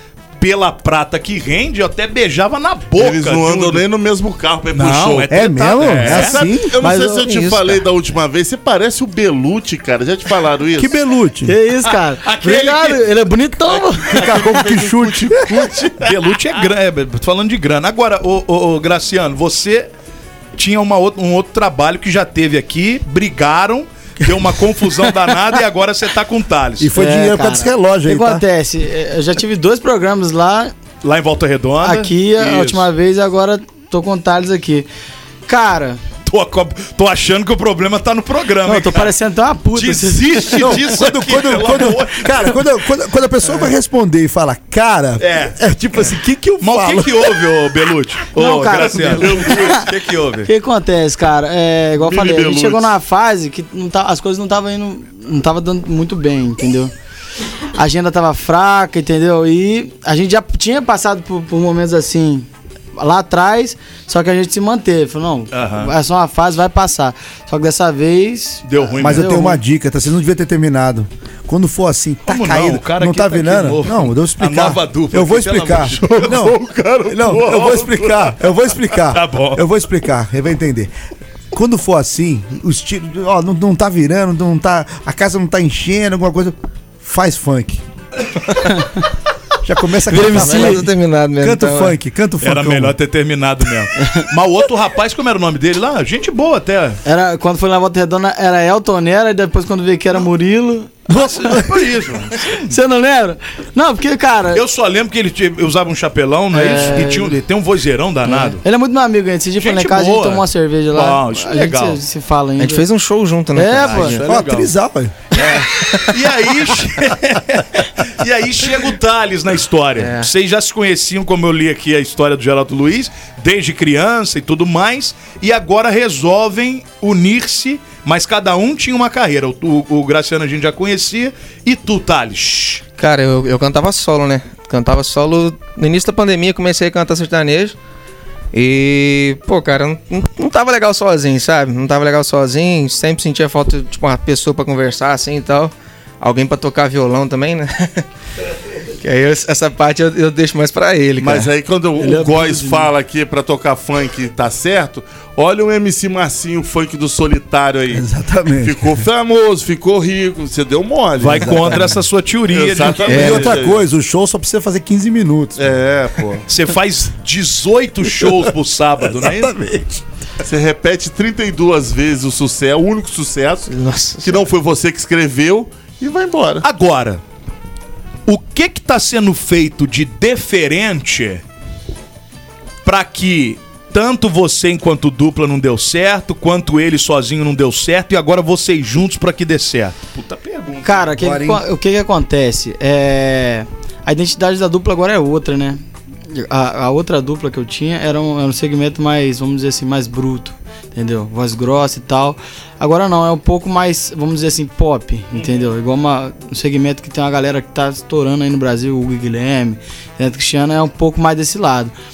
pela prata que rende, eu até beijava na boca. Eles não andam Duda. nem no mesmo carro pra ir pro Não, show. é É mesmo? É, Você sabe- assim? eu não Mas sei eu- se eu te isso, falei da última vez. Você parece o Belute, cara. Já te falaram isso? Que belute. Que isso, cara. Aquele Obrigado. que- Ele é bonitão. Que cacou que chute. Belute é grana, é, tô falando de grana. Agora, ô, ô, ô, Graciano, você tinha uma outra- um outro trabalho que já teve aqui, brigaram, deu uma confusão danada e agora você tá com o Thales. E foi É, dinheiro pra cara. desse relógio aí, O que tá? acontece? É, Eu já tive dois programas lá Lá em Volta Redonda. aqui é a Isso. última vez e agora tô com o Thales aqui. Cara, Tô, aco- tô achando que o problema tá no programa. não, hein, eu tô cara. parecendo até uma puta. Desiste disso aqui, Quando, pelo quando- amor. cara, quando, quando- quando a pessoa vai responder e fala, cara, É. é, tipo assim, o que, que eu Mas o falo? que que houve, ô Belute? Ô, Não, cara, Graciano. O que que O houve? que acontece, cara? É, igual eu Mini falei, a Belucci. gente chegou numa fase que não tá- as coisas não estavam indo. Não tava dando muito bem, entendeu? A agenda tava fraca, entendeu? E a gente já tinha passado por, por momentos assim lá atrás, só que a gente se manteve. Falou, não, Aham. é só uma fase, vai passar. Só que dessa vez. Deu ruim Mas eu Deu tenho uma ruim. dica, tá? Você não devia ter terminado. Quando for assim, tá Como não? caído, O cara não aqui tá tá aqui virando? novo. Não, eu vou explicar. A nova dupla eu vou aqui, pelo explicar. amor de Deus. Não, não, eu vou explicar. Eu vou explicar. Tá bom. Eu vou explicar, ele vai entender. Quando for assim, os tiros, ó, não, não tá virando, não tá, a casa não tá enchendo, alguma coisa, faz funk. Já começa a cantar tá funk. terminado mesmo. Canta então, o funk, canta o funk. Era melhor ter terminado mesmo. Mas o outro rapaz, como era o nome dele lá? Gente boa até. Era, quando foi na Volta Redonda, era Elton Nera, e depois quando veio que era Murilo. Nossa, foi isso. mano. Você não lembra? Não, porque, cara. Eu só lembro que ele tinha- usava um chapelão, não é, isso? E tinha, um- tem um vozeirão danado. Ele é muito meu amigo, hein? Esse dia foi lá em Gente casa, a gente boa. tomou uma cerveja lá. Bom, isso é a gente legal. Se, se fala ainda. A gente fez um show junto, né? É, cara? pô. A gente- é Ó, legal. trisal, velho. E aí, che- e aí chega o Thales na história. Vocês já se conheciam, como eu li aqui a história do Geraldo Luiz, desde criança e tudo mais, e agora resolvem unir-se, mas cada um tinha uma carreira. O, o, o Graciano a gente já conhecia, e tu, Thales? Cara, eu, eu cantava solo, né? Cantava solo. No início da pandemia, comecei a cantar sertanejo. E, pô, cara, não, não- não tava legal sozinho, sabe? Não tava legal sozinho, sempre sentia falta de tipo, uma pessoa pra conversar assim e tal. Alguém pra tocar violão também, né? que aí eu- essa parte eu, eu deixo mais pra ele, cara. Mas aí quando é o Góis né? fala aqui pra tocar funk tá certo, olha o MC Marcinho, o funk do solitário aí. Exatamente. Ficou famoso, ficou rico, você deu mole. Vai contra essa sua teoria de que Exatamente. e outra coisa, o show só precisa fazer 15 minutos. É, pô. você faz 18 shows por sábado, né? Exatamente. Você repete 32 vezes o sucesso, o único sucesso, Nossa. que não foi você que escreveu, e vai embora. Agora, o que que tá sendo feito de diferente para que tanto você enquanto dupla não deu certo, quanto ele sozinho não deu certo e agora vocês juntos para que dê certo? Puta pergunta. Cara, o que, que co- o que que acontece? É, a identidade da dupla agora é outra, né? A, a outra dupla que eu tinha era um, era um segmento mais, vamos dizer assim, mais bruto, entendeu? Voz grossa e tal. Agora não, é um pouco mais, vamos dizer assim, pop, entendeu? Igual uma- um segmento que tem uma galera que tá estourando aí no Brasil, o Hugo e Guilherme, Renato Cristiano, é um pouco mais desse lado.